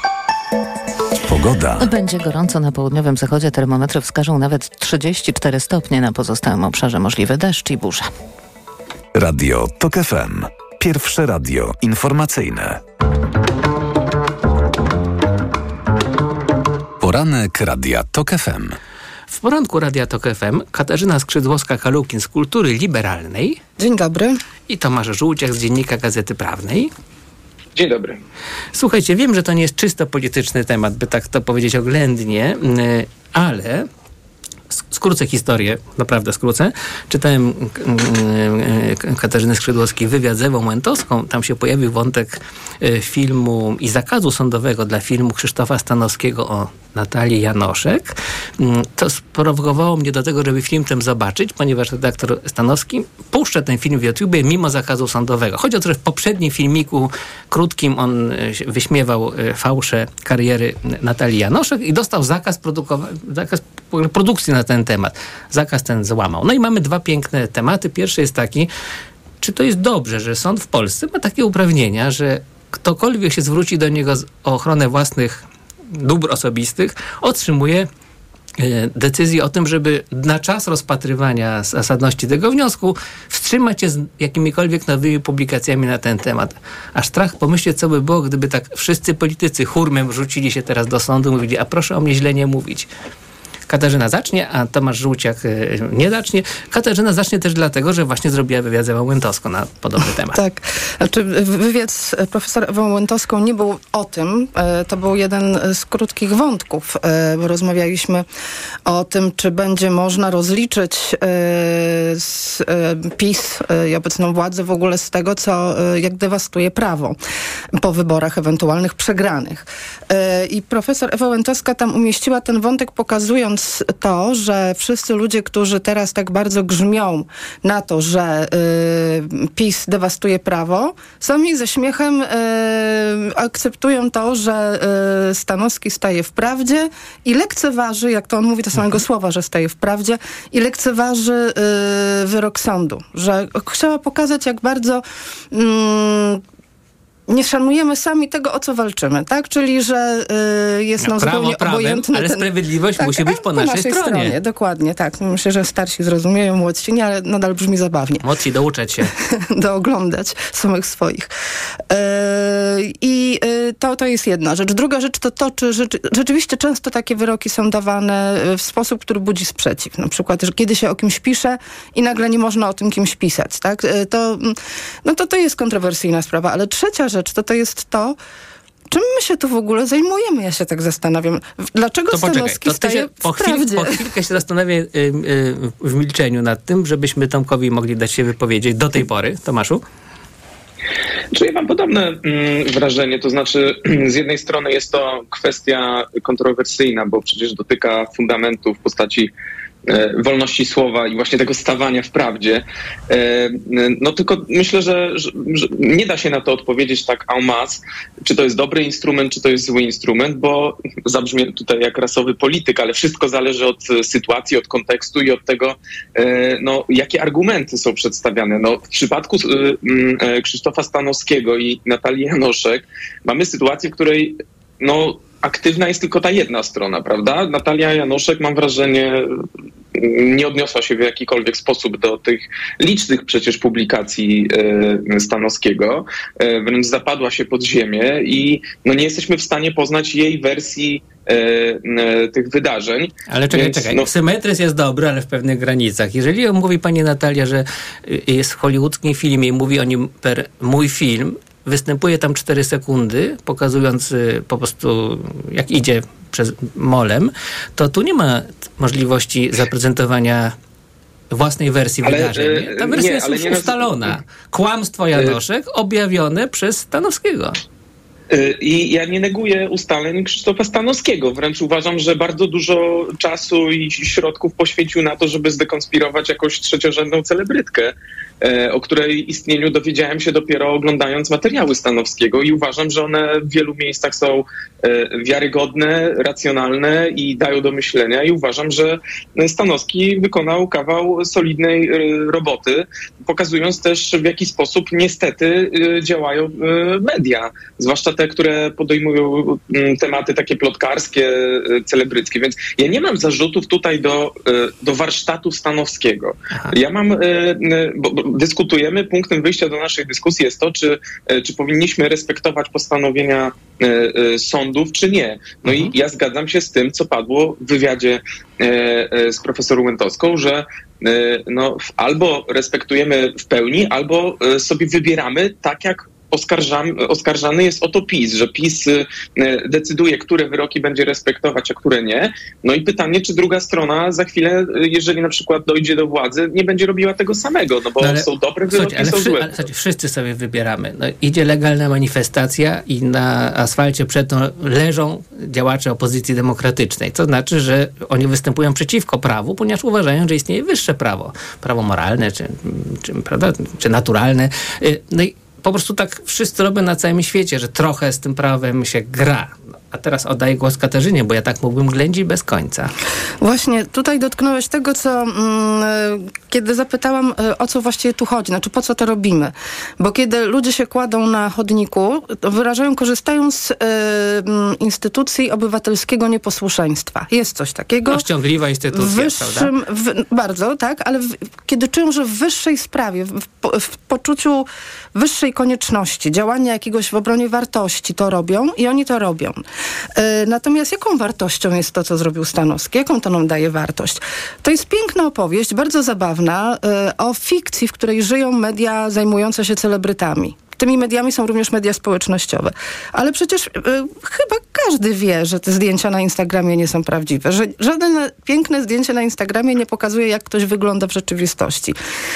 Pogoda. Będzie gorąco na południowym zachodzie. Termometry wskażą nawet 34 stopnie. Na pozostałym obszarze możliwy deszcz i burza. Radio TOK FM. Pierwsze radio informacyjne. Poranek Radia TOK FM. W poranku Radia Tok FM Katarzyna Skrzydłowska-Kalukin z Kultury Liberalnej. Dzień dobry. I Tomasz Żółciak z Dziennika Gazety Prawnej. Dzień dobry. Słuchajcie, wiem, że to nie jest czysto polityczny temat, by tak to powiedzieć oględnie, ale skrócę historię, naprawdę skrócę. Czytałem Katarzyny Skrzydłowskiej wywiad z Ewą Łętowską. Tam się pojawił wątek e, filmu i zakazu sądowego dla filmu Krzysztofa Stanowskiego o Natalii Janoszek. Mm, to sprowokowało mnie do tego, żeby film ten zobaczyć, ponieważ redaktor Stanowski puszcza ten film w YouTube mimo zakazu sądowego. Chodzi o to, że w poprzednim filmiku krótkim on e, wyśmiewał e, fałsze kariery Natalii Janoszek i dostał zakaz, zakaz produkcji na ten temat. Zakaz ten złamał. No i mamy dwa piękne tematy. Pierwszy jest taki, czy to jest dobrze, że sąd w Polsce ma takie uprawnienia, że ktokolwiek się zwróci do niego o ochronę własnych dóbr osobistych, otrzymuje e, decyzję o tym, żeby na czas rozpatrywania zasadności tego wniosku wstrzymać się z jakimikolwiek nowymi publikacjami na ten temat. Aż strach pomyśleć, co by było, gdyby tak wszyscy politycy hurmem rzucili się teraz do sądu mówili, a proszę o mnie źle nie mówić. Katarzyna zacznie, a Tomasz Żółciak y, nie zacznie. Katarzyna zacznie też dlatego, że właśnie zrobiła wywiad z Ewą Łętowską na podobny temat. Tak. Znaczy, wywiad z profesor Ewą Łętowską nie był o tym. E, to był jeden z krótkich wątków. E, rozmawialiśmy o tym, czy będzie można rozliczyć e, PiS i obecną władzę w ogóle z tego, co jak dewastuje prawo po wyborach ewentualnych przegranych. I profesor Ewa Łętowska tam umieściła ten wątek, pokazując to, że wszyscy ludzie, którzy teraz tak bardzo grzmią na to, że y, PiS dewastuje prawo, sami ze śmiechem y, akceptują to, że y, Stanowski staje w prawdzie i lekceważy, jak to on mówi, to samego mhm. słowa, że staje w prawdzie i lekceważy y, wyrok sądu. Że chciała pokazać, jak bardzo mm, nie szanujemy sami tego, o co walczymy, tak? Czyli, że y, jest nam Prawo zupełnie prawem, obojętny. Ale ten, sprawiedliwość tak, musi być po, po naszej, naszej stronie. stronie. Dokładnie, tak. Myślę, że starsi zrozumieją, młodsi nie, ale nadal brzmi zabawnie. Młodsi douczać się. Dooglądać samych swoich. Y, I y, to, to jest jedna rzecz. Druga rzecz to to, czy rzeczy, rzeczywiście często takie wyroki są dawane w sposób, który budzi sprzeciw. Na przykład, że kiedy się o kimś pisze i nagle nie można o tym kimś pisać, tak? Y, to, no to, to jest kontrowersyjna sprawa. Ale trzecia rzecz, rzecz, to to jest to, Czym my się tu w ogóle zajmujemy? Ja się tak zastanawiam. Dlaczego to Stanowski poczekaj, to się po, chwil, po chwilkę się zastanawiam y, y, w milczeniu nad tym, żebyśmy Tomkowi mogli dać się wypowiedzieć do tej pory. Tomaszu? Czy ja mam podobne mm, wrażenie, to znaczy z jednej strony jest to kwestia kontrowersyjna, bo przecież dotyka fundamentów w postaci wolności słowa i właśnie tego stawania w prawdzie. E, no tylko myślę, że, że, nie da się na to odpowiedzieć tak en masse, czy to jest dobry instrument, czy to jest zły instrument, bo zabrzmie tutaj jak rasowy polityk, ale wszystko zależy od sytuacji, od kontekstu i od tego, no, jakie argumenty są przedstawiane. No, w przypadku Krzysztofa Stanowskiego i Natalii Janoszek mamy sytuację, w której no, aktywna jest tylko ta jedna strona, prawda? Natalia Janoszek, mam wrażenie, nie odniosła się w jakikolwiek sposób do tych licznych przecież publikacji e, Stanowskiego, e, wręcz zapadła się pod ziemię i no, nie jesteśmy w stanie poznać jej wersji e, tych wydarzeń. Ale czekaj, Więc, czekaj. No... Symetryzm jest dobry, ale w pewnych granicach. Jeżeli mówi pani Natalia, że jest w hollywoodzkim filmie i mówi o nim per mój film, występuje tam 4 sekundy, pokazując y, po prostu jak idzie przez molem, to tu nie ma możliwości zaprezentowania własnej wersji ale, wydarzeń. Ta wersja nie, jest już ustalona. Kłamstwo Janoszek objawione przez Stanowskiego. Y, I ja nie neguję ustaleń Krzysztofa Stanowskiego. Wręcz uważam, że bardzo dużo czasu i środków poświęcił na to, żeby zdekonspirować jakąś trzeciorzędną celebrytkę. E, o której istnieniu dowiedziałem się dopiero oglądając materiały Stanowskiego i uważam, że one w wielu miejscach są e, wiarygodne, racjonalne i dają do myślenia i uważam, że Stanowski wykonał kawał solidnej e, roboty, pokazując też w jaki sposób niestety działają media, zwłaszcza te, które podejmują tematy takie plotkarskie, celebryckie, więc ja nie mam zarzutów tutaj do, do warsztatu Stanowskiego. Ja mam, bo, dyskutujemy, punktem wyjścia do naszej dyskusji jest to, czy, e, czy powinniśmy respektować postanowienia e, e, sądów, czy nie. No mhm. i ja zgadzam się z tym, co padło w wywiadzie z profesorą Łętowską, że no, albo respektujemy w pełni, albo sobie wybieramy tak, jak oskarżany jest o to PiS, że PiS y, decyduje, które wyroki będzie respektować, a które nie. No i pytanie, czy druga strona za chwilę, y, jeżeli na przykład dojdzie do władzy, nie będzie robiła tego samego, no bo no są dobre wyroki, ale są wszy, złe. Ale wszyscy sobie wybieramy. No, idzie legalna manifestacja i na asfalcie przed tą leżą działacze opozycji demokratycznej. To znaczy, że oni występują przeciwko prawu, ponieważ uważają, że istnieje wyższe prawo. Prawo moralne, czy, czy, prawda, czy naturalne. Y, no i po prostu tak wszyscy robią na całym świecie, że trochę z tym prawem się gra. A teraz oddaję głos Katarzynie, bo ja tak mógłbym ględzić bez końca. Właśnie, tutaj dotknąłeś tego, co mm, kiedy zapytałam, e, o co właściwie tu chodzi, znaczy po co to robimy. Bo kiedy ludzie się kładą na chodniku, wyrażają, korzystają z y, instytucji obywatelskiego nieposłuszeństwa. Jest coś takiego. Ściągliwa instytucja, wyższym, w, bardzo, tak, ale w, kiedy czują, że w wyższej sprawie, w, w poczuciu wyższej konieczności, działania jakiegoś w obronie wartości to robią i oni to robią. E, natomiast jaką wartością jest to, co zrobił Stanowski? Jaką to nam daje wartość? To jest piękna opowieść, bardzo zabawna, e, o fikcji, w której żyją media zajmujące się celebrytami. Tymi mediami są również media społecznościowe. Ale przecież y, chyba każdy wie, że te zdjęcia na Instagramie nie są prawdziwe. Że żadne piękne zdjęcie na Instagramie nie pokazuje, jak ktoś wygląda w rzeczywistości.